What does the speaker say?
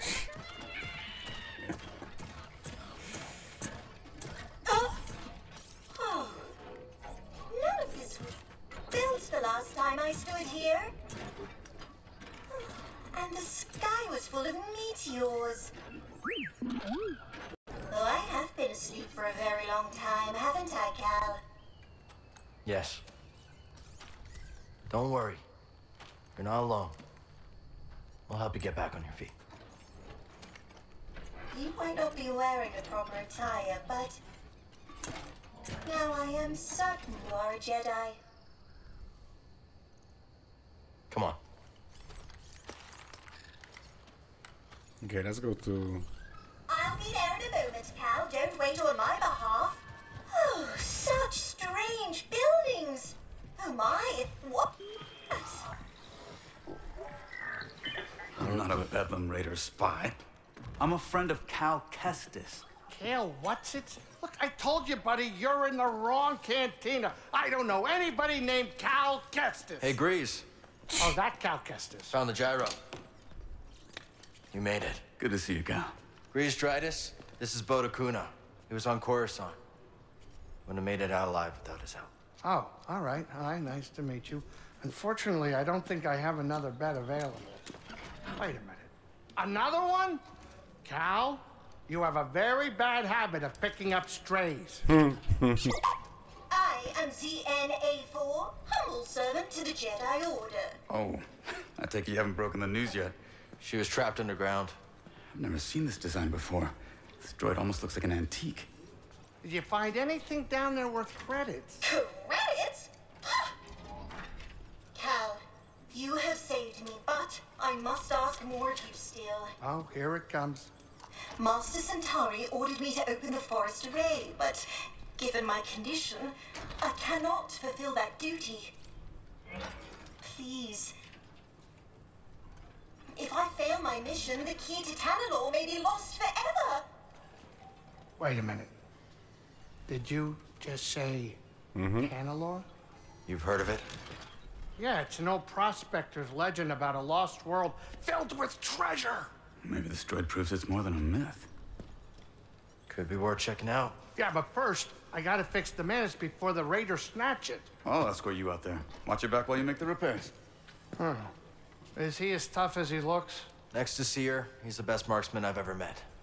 And the sky was full of meteors. Oh, I have been asleep for a very long time, haven't I, Cal? Yes. Don't worry. You're not alone. We'll help you get back on your feet. You might not be wearing a proper attire, but now I am certain you are a Jedi. Come on. Okay, let's go to. I'll be there in a moment, Cal. Don't wait on my behalf. Oh, such strange buildings. Oh my, what? I'm not a Bedlam Raider spy. I'm a friend of Cal Kestis. Cal, what's it? Look, I told you, buddy, you're in the wrong cantina. I don't know anybody named Cal Kestis. Hey, Greez. Oh, that Cal Kestis. Found the gyro. You made it. Good to see you, Cal. Greez Dritus, this is Bode Akuna. He was on Coruscant. Wouldn't have made it out alive without his help. Oh, all right. Hi, nice to meet you. Unfortunately, I don't think I have another bed available. Wait a minute. Another one? Cal, you have a very bad habit of picking up strays. I am ZN-A4, humble servant to the Jedi Order. Oh, I take it you haven't broken the news yet. She was trapped underground. I've never seen this design before. This droid almost looks like an antique. Did you find anything down there worth credits? Credits? Cal, you have saved me, but I must ask more of you still. Oh, here it comes. Master Santari ordered me to open the forest array, but given my condition, I cannot fulfill that duty. Please. If I fail my mission, the key to Tanalor may be lost forever. Wait a minute. Did you just say Mm-hmm. Canalor? You've heard of it? Yeah, it's an old prospector's legend about a lost world filled with treasure. Maybe this droid proves it's more than a myth. Could be worth checking out. Yeah, but first, I gotta fix the Mantis before the raiders snatch it. I'll escort you out there. Watch your back while you make the repairs. Huh. Is he as tough as he looks? Next to Cere, he's the best marksman I've ever met.